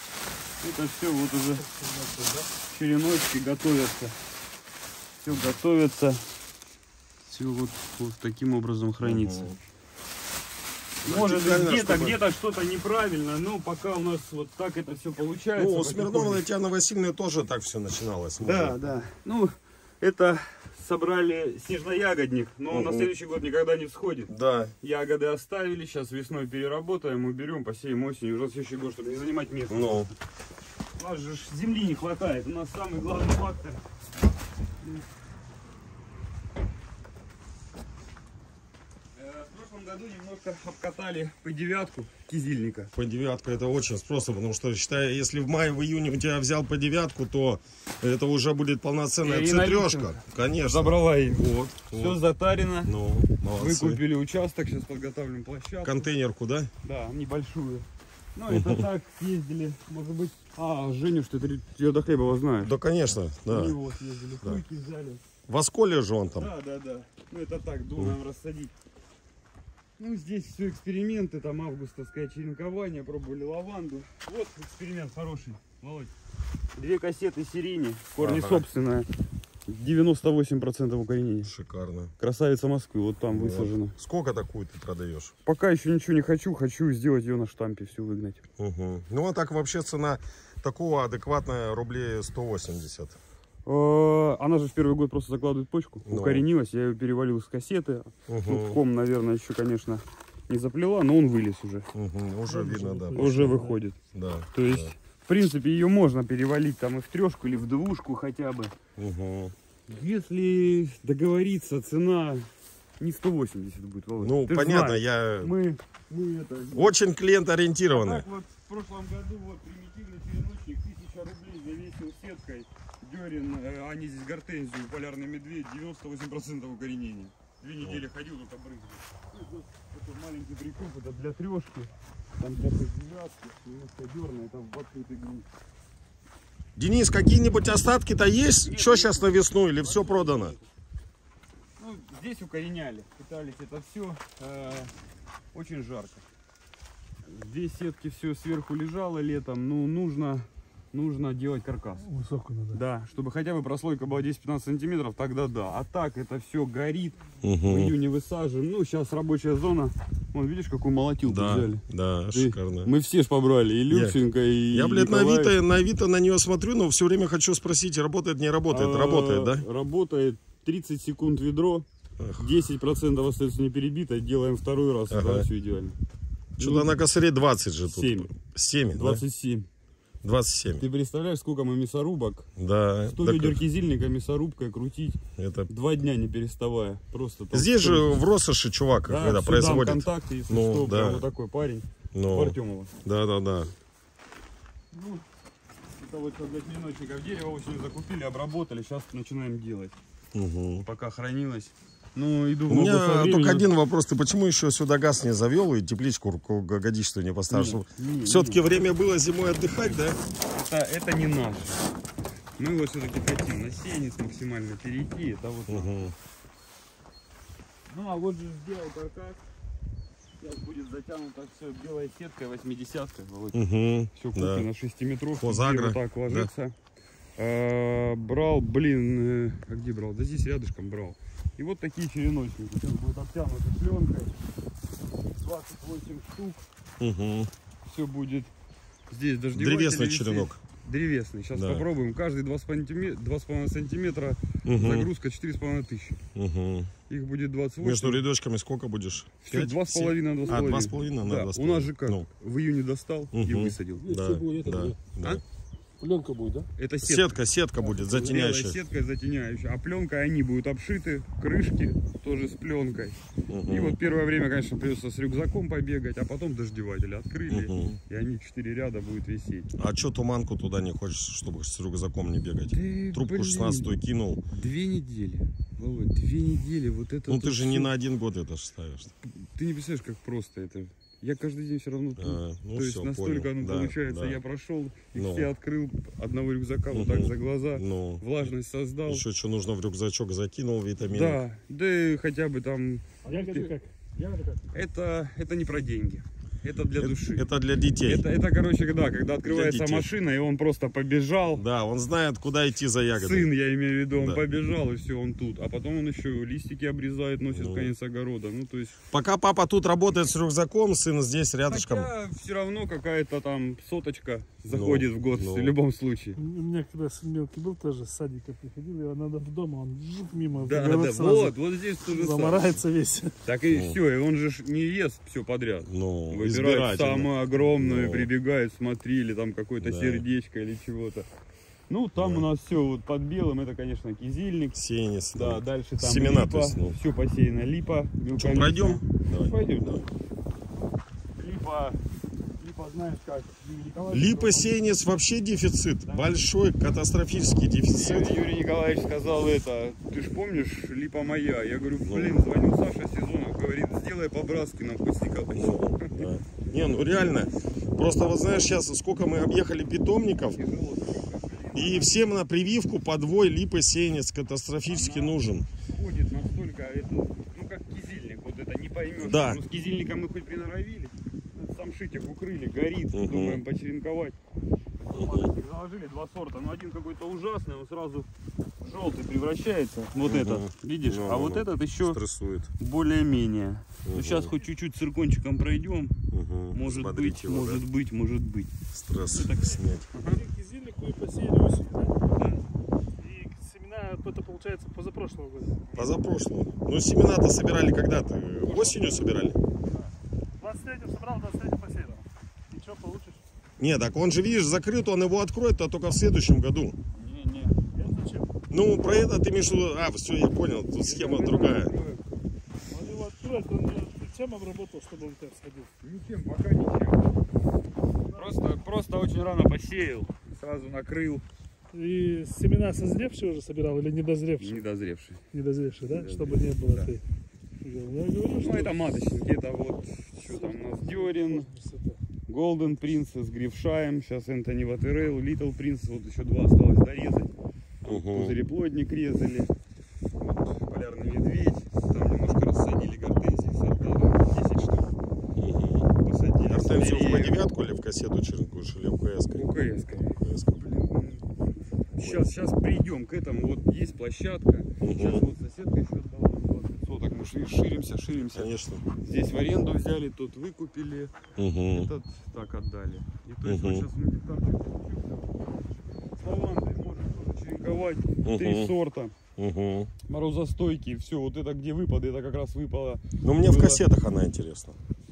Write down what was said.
Это все вот уже череночки готовятся. Все готовится. Все вот, вот таким образом хранится. Может где-то чтобы- где-то что-то неправильно, но пока у нас вот так это все получается. Ну, у потихоньку. Смирновой Татьяны Васильевны тоже так все начиналось. Да, да. Ну, это собрали снежноягодник, но он на Мгм. следующий год никогда не всходит. Да. Ягоды оставили, сейчас весной переработаем, уберем, посеем осенью, уже на следующий год, чтобы не занимать место. Ну, У нас же земли не хватает, у нас самый главный фактор. Э, В прошлом году немножко обкатали по девятку кизильника. по девятку это очень просто, потому что, считай, если в мае, в июне у тебя взял по девятку, то это уже будет полноценная цитрешка. Лисенко. Конечно. Забрала ее. Вот, Все вот. затарено. Ну, молодцы. Выкупили участок, сейчас подготавливаем площадку. Контейнерку, да? Да, небольшую. Ну, это так, ездили, может быть... А, Женю, что ты я до Хлебова знаю. Да, конечно, да. И вот ездили, Да. взяли. В Осколе же он там. Да, да, да. Ну это так, думаем рассадить. Ну здесь все эксперименты, там августовское черенкование, пробовали лаванду. Вот эксперимент хороший, Володь. Две кассеты сирени, корни Ага. собственная. 98% укоренения. Шикарно. Красавица Москвы, вот там Вот. высажена. Сколько такую ты продаешь? Пока еще ничего не хочу, хочу сделать ее на штампе, все выгнать. Угу. Ну, а так вообще цена такого адекватная рублей 180. Э, Она же в первый год просто закладывает почку, Ну. укоренилась, я ее перевалил с кассеты. Ну, в Угу. ком, наверное, еще, конечно, не заплела, но он вылез уже. Угу. Уже видно, да. Уже выходит. Да. То есть, в принципе, ее можно перевалить там и в трешку или в двушку хотя бы. Угу. Если договориться, цена не 180 будет, Володь. Ну, Ты понятно, знаешь, я Мы, мы это... очень клиент-ориентированный. Так вот, в прошлом году вот примитивный череночник 1000 рублей завесил сеткой. Дерин, э, они здесь гортензию, полярный медведь, 98% укоренения. Две недели ходил, только брызгал. Ну, вот такой маленький прикоп, это для трешки, там для девятки, немножко дерно, это в открытый грунт. Денис, какие-нибудь остатки-то есть? Что сейчас на весну или все продано? Ну, здесь укореняли, пытались это все, очень жарко. Здесь сетки все сверху лежало летом, ну нужно, нужно делать каркас. Высокую надо. Да, чтобы хотя бы прослойка была 10-15 сантиметров, тогда да. А так это все горит, в Угу. июне высаживаем. Ну, сейчас рабочая зона. Вон, видишь, какую молотилку Да, взяли. да, Ты- шикарно. Мы все ж побрали, и Любченко, и Я, блядь, на. Авито, на Авито на нее смотрю, но все время хочу спросить, работает, не работает. А, Работает, да? Работает 30 секунд ведро, Эх. 10% остается не перебито, делаем второй раз, Ага. да, все идеально. Что-то на косаре 20 же тут. Семь. 7, 20. 27. 27. Ты представляешь, сколько мы мясорубок? Да. 100 так ведер кизильника мясорубкой крутить это... два дня не переставая. Просто там Здесь же в Россоши чувак, да, когда сюда производит. контакты, если Ну, что, да. прям вот такой парень, Ну, Артемова. да, да, да. Ну, это вот как для клиночников дерево осенью закупили, обработали, сейчас начинаем делать. Мгм. Пока хранилось. Ну, иду У меня только один вопрос. Ты почему еще сюда газ не завел и тепличку руководительству не поставил? Все-таки время было зимой отдыхать, да? Это, это не наше. Мы его все-таки хотим на сеянец максимально перейти. Это вот. Мгм. Ну, а вот же сделал каркас. Сейчас будет затянуто все белой сеткой 80 вот. Мгм. Все Да. куплено 6 метров. Вот так ложится. Э, брал, блин, э, а где брал? Да здесь рядышком брал. И вот такие череночники. Сейчас будет обтянуто пленкой. 28 штук. Мгм. Все будет здесь дождеватель Древесный черенок. Древесный. Сейчас Да. попробуем. Каждый 2,5 сантиметра. Мгм. Загрузка 4,5 тысячи. Мгм. Их будет 28. Между рядочками сколько будешь? Всё, Пять? два с Семь? половиной на два с А, половиной. два с половиной на Да, два с У нас же как? Ну, В июне достал и Мгм. высадил. да, Всё будет, да, да. А? Пленка будет, да? Это сетка. Сетка, сетка будет затеняющая. сетка затеняющая. А пленкой они будут обшиты, крышки тоже с пленкой. Мгм. И вот первое время, конечно, придется с рюкзаком побегать, а потом дождеватели открыли. Мгм. И они четыре ряда будут висеть. А что туманку туда не хочешь, чтобы с рюкзаком не бегать? Ты, Трубку блин, 16 кинул. Две недели. Володь, две недели. Вот это Ну ты же не всё- на один год это ставишь. Ты не представляешь, как просто это. Я каждый день все равно тут. А, ну То есть всё, настолько понял. оно Да, получается, да. я прошел, их Ну. все открыл, одного рюкзака вот так за глаза, Ну, влажность создал. еще что нужно в рюкзачок закинул витамины. Да, да и хотя бы там, А ягоды как? Ягоды как? это, это не про деньги, это для Это, души. это для детей. Это, это, короче, да, когда открывается машина, и он просто побежал. Да, он знает, куда идти за ягодой. Сын, я имею в виду, он Да. побежал, и все, он тут. А потом он еще листики обрезает, носит Ну. в конец огорода. Ну, то есть, Пока папа тут работает с рюкзаком, сын здесь рядышком. хотя все равно какая-то там соточка заходит в год ну. в любом случае. У меня когда сын мелкий был, тоже с садика приходил, его надо в дом, он жук мимо. Да, да, сразу вот, вот здесь тоже. Заморается весь. Так и Ну. все, и он же не ест все подряд. Ну, Выбирает избирательно. самое огромное, Ну. прибегает, смотри, или там какое-то Да. сердечко или чего-то. Ну, там Да. у нас все вот под белым, это, конечно, кизильник. Сеянец. Да, дальше там Семена, липа, ну. все посеяно липа. Что, мелколистная. пройдем? Давай. Пойдем, да. Липа, липа, знаешь как, Николаевич Липа сеянец вообще дефицит. Большой катастрофический дефицит. Юрий Николаевич сказал это, ты ж помнишь, липа моя. Я говорю, Ну. блин, звонил Саша Сезонов, говорит, сделай хоть с Николаевичем. Ну, да. Не, ну реально. Просто вот знаешь, сейчас сколько мы объехали питомников, и всем на прививку подвой липа сеянец катастрофически Она- нужен. ходит настолько, это, ну как кизильник, вот это не поймешь. Да. Ну, с кизильником мы хоть приноровили, сам шитик укрыли, горит, Мгм. думаем почеренковать. Заложили два сорта, но один какой-то ужасный, он сразу желтый превращается. Вот Мгм. этот, видишь? Ну, а ну, вот ну. этот еще более-менее. Ну, Мгм. сейчас хоть чуть-чуть циркончиком пройдем. Мгм. Может быть, его, да? может быть, может быть. Стресс снять. Осенью, да? И семена, это получается позапрошлого года. Позапрошлого. Ну, семена-то собирали когда-то? Осенью собирали? 23 собрал, 23 посеял. И что получишь? Не, так он же, видишь, закрыт, он его откроет, а только в следующем году. Ну, про это ты имеешь в виду... А, все, я понял, тут схема другая. Он его откроет, он чем обработал, чтобы он так сходил? Ничем, пока ничем. Просто, просто очень рано посеял, сразу накрыл, И семена созревшие уже собирал или недозревшие? недозревший. Недозревшие, да? Недозревшие, Чтобы не было да. этой делал. Я говорю, Ну, что... это маточники, это вот, что там у нас, Дерин. Golden Princess, Грифшайм, сейчас Энтони Ватерейл, Little Princess, вот еще два осталось дорезать. Угу. Пузыреплотник резали, вот полярный медведь, там немножко рассадили гортензии, сорта, 10 штук. Посадили Гортензию в по-девятку или в кассету черенкуешь, или в КС? УКС, КС. Сейчас, сейчас придем к этому. Вот есть площадка. Сейчас вот соседка еще дала 20 соток. Мы ши- ширимся, ширимся. Конечно. Здесь в аренду взяли, тут выкупили, Угу. этот так отдали. И то есть Мгм. вот сейчас мы гектарчик получился. С лавандой можем тоже черенковать. Три сорта. Угу. Морозостойкие. Все, вот это где выпады, это как раз выпало. Ну, мне в Было. кассетах она интересна.